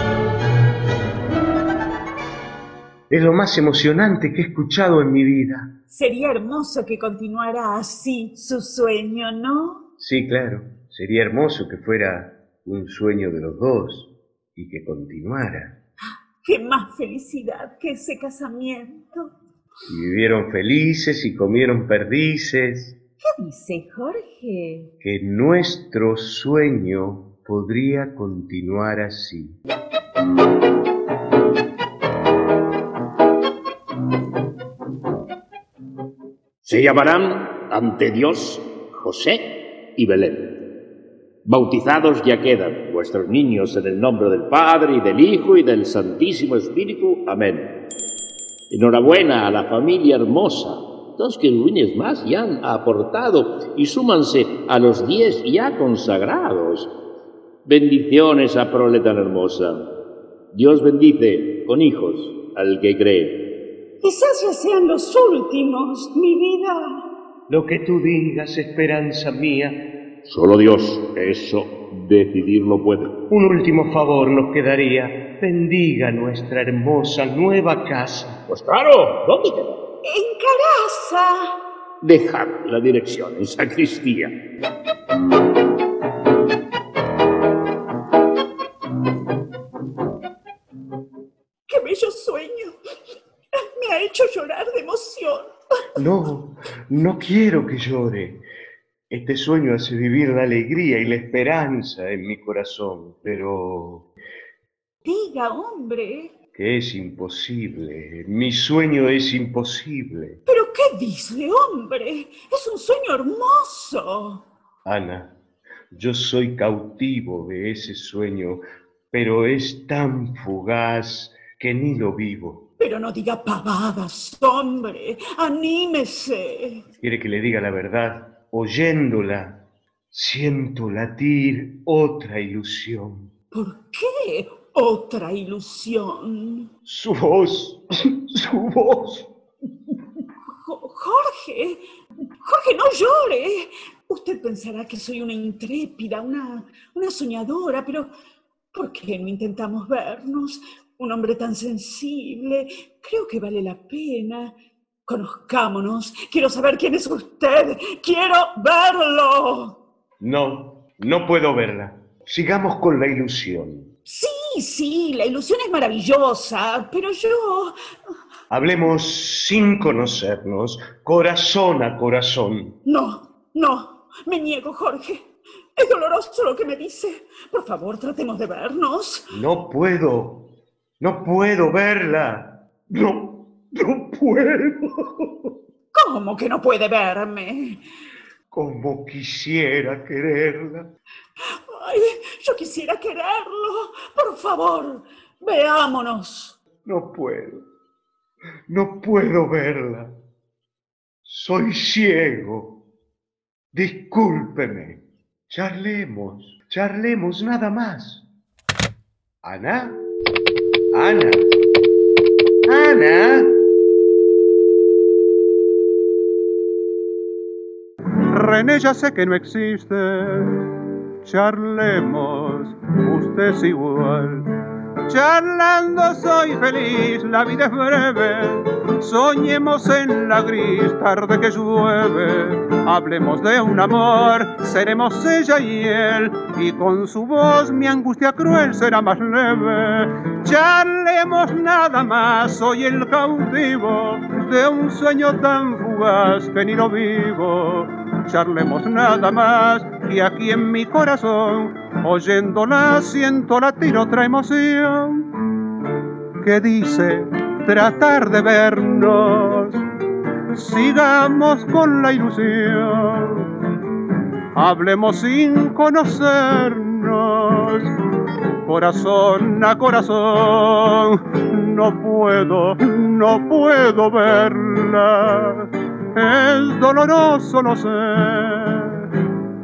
Es lo más emocionante que he escuchado en mi vida. Sería hermoso que continuara así su sueño, ¿no? Sí, claro. Sería hermoso que fuera un sueño de los dos y que continuara. ¡Qué más felicidad que ese casamiento! Y vivieron felices y comieron perdices. ¿Qué dice Jorge? Que nuestro sueño podría continuar así. Se llamarán ante Dios José y Belén. Bautizados ya quedan vuestros niños en el nombre del Padre y del Hijo y del Santísimo Espíritu. Amén. Enhorabuena a la familia hermosa. Dos querubines más ya han aportado y súmanse a los diez ya consagrados. Bendiciones a prole tan hermosa. Dios bendice con hijos al que cree. Quizás ya sean los últimos, mi vida. Lo que tú digas, esperanza mía. Solo Dios, eso decidirlo puede. Un último favor nos quedaría. Bendiga nuestra hermosa nueva casa. Pues claro, ¿dónde queda? En Caraza. Dejad la dirección en sacristía. ¡Qué bello sueño! Me ha hecho llorar de emoción. No, no quiero que llore. Este sueño hace vivir la alegría y la esperanza en mi corazón, pero... Diga, hombre. Que es imposible. Mi sueño es imposible. ¿Pero qué dice, hombre? Es un sueño hermoso. Ana, yo soy cautivo de ese sueño, pero es tan fugaz que ni lo vivo. Pero no diga pavadas, hombre, anímese. Quiere que le diga la verdad. Oyéndola, siento latir otra ilusión. ¿Por qué otra ilusión? Su voz, su voz. Jorge, Jorge, no llore. Usted pensará que soy una intrépida, una, una soñadora, pero ¿por qué no intentamos vernos? Un hombre tan sensible, creo que vale la pena. Conozcámonos. Quiero saber quién es usted. Quiero verlo. No, no puedo verla. Sigamos con la ilusión. Sí, sí, la ilusión es maravillosa, pero yo... Hablemos sin conocernos, corazón a corazón. No, no, me niego, Jorge. Es doloroso lo que me dice. Por favor, tratemos de vernos. No puedo, no puedo verla. No, no puedo. ¿Cómo que no puede verme? Como quisiera quererla. Ay, yo quisiera quererlo. Por favor, veámonos. No puedo. No puedo verla. Soy ciego. Discúlpeme. Charlemos. Charlemos nada más. Ana. Ana. Ana. René ya sé que no existe. Charlemos, usted es igual. Charlando soy feliz, la vida es breve, soñemos en la gris tarde que llueve, hablemos de un amor, seremos ella y él, y con su voz mi angustia cruel será más leve. Charlemos nada más, soy el cautivo de un sueño tan fugaz que ni lo vivo charlemos nada más y aquí en mi corazón, oyéndola siento latir otra emoción que dice tratar de vernos, sigamos con la ilusión, hablemos sin conocernos, corazón a corazón, no puedo, no puedo verla es doloroso, no sé,